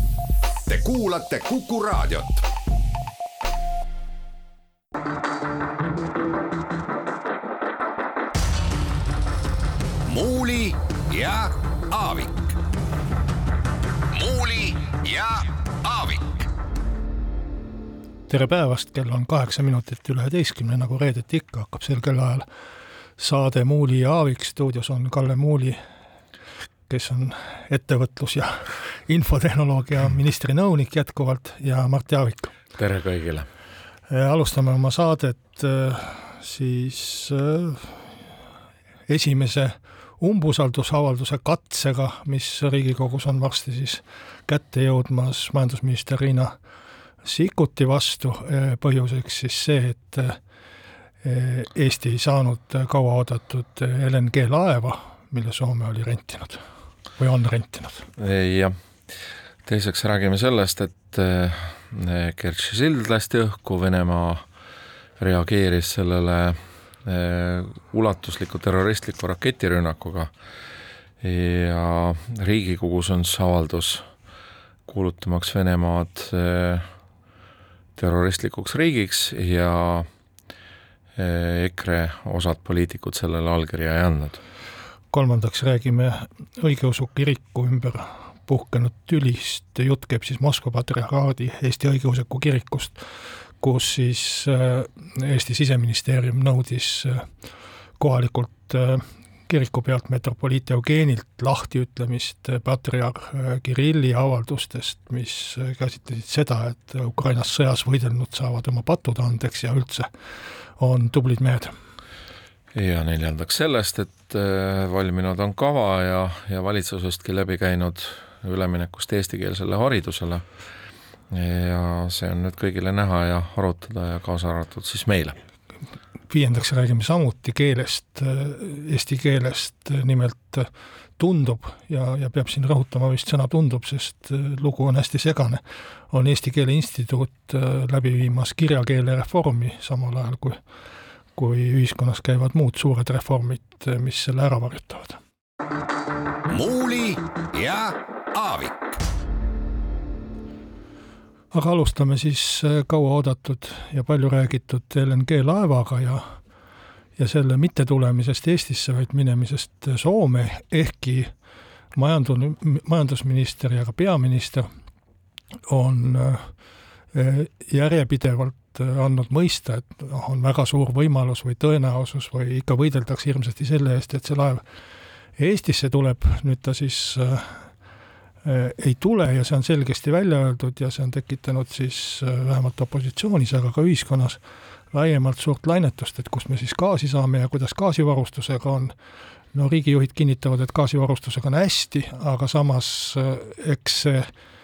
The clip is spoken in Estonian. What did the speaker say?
Te kuulate Kuku Raadiot. muuli ja Aavik. muuli ja Aavik tere päevast, kell on kaheksa minutit üle üheteistkümne, nagu reedeti ikka hakkab sel kellaajal saade Muuli ja Aavik, stuudios on Kalle Muuli, kes on ettevõtlus- ja infotehnoloogia ministri nõunik jätkuvalt ja Mart Jaavik. tere kõigile! alustame oma saadet äh, siis äh, esimese umbusaldusavalduse katsega, mis Riigikogus on varsti siis kätte jõudmas majandusminister Riina Sikkuti vastu, põhjuseks siis see, et Eesti ei saanud kauaoodatud LNG laeva, mille Soome oli rentinud või on rentinud. jah, teiseks räägime sellest, et eh, Kertši sild lasti õhku, Venemaa reageeris sellele ulatusliku terroristliku raketirünnakuga ja Riigikogus on siis avaldus kuulutamaks Venemaad terroristlikuks riigiks ja eh, EKRE osad poliitikud sellele allkirja ei andnud. kolmandaks räägime õigeusu kiriku ümber puhkenud tülist, jutt käib siis Moskva patriarhaadi Eesti õigeusu kirikust, kus siis eh, Eesti siseministeerium nõudis eh, kohalikult kiriku pealt metropoliit Eugenilt lahtiütlemist patriarh Kirilli avaldustest, mis käsitlesid seda, et Ukrainas sõjas võidelnud saavad oma patud andeks ja üldse on tublid mehed. ja neljandaks sellest, et äh, valminud on kava ja, ja valitsusestki läbi käinud üleminekust eestikeelsele haridusele ja see on nüüd kõigile näha ja arutada ja kaasa arvatud siis meile viiendaks räägime samuti keelest, eesti keelest, nimelt tundub ja, ja peab siin rõhutama vist sõna tundub, sest lugu on hästi segane, on Eesti Keele Instituut läbi viimas kirjakeele reformi, samal ajal kui, kui ühiskonnas käivad muud suured reformid, mis selle ära varjutavad. muuli ja Aavik aga alustame siis äh, kauaoodatud ja palju räägitud LNG laevaga ja ja selle mittetulemisest Eestisse, vaid minemisest Soome, ehkki majandus, majandusminister ja ka peaminister on äh, järjepidevalt äh, andnud mõista, et noh, on väga suur võimalus või tõenäosus või ikka võideldakse hirmsasti selle eest, et see laev Eestisse tuleb, nüüd ta siis äh, Äh, ei tule ja see on selgesti välja öeldud ja see on tekitanud siis äh, vähemalt opositsioonis, aga ka ühiskonnas laiemalt suurt lainetust, et kust me siis gaasi saame ja kuidas gaasivarustusega on. no riigijuhid kinnitavad, et gaasivarustusega on hästi, aga samas äh, eks see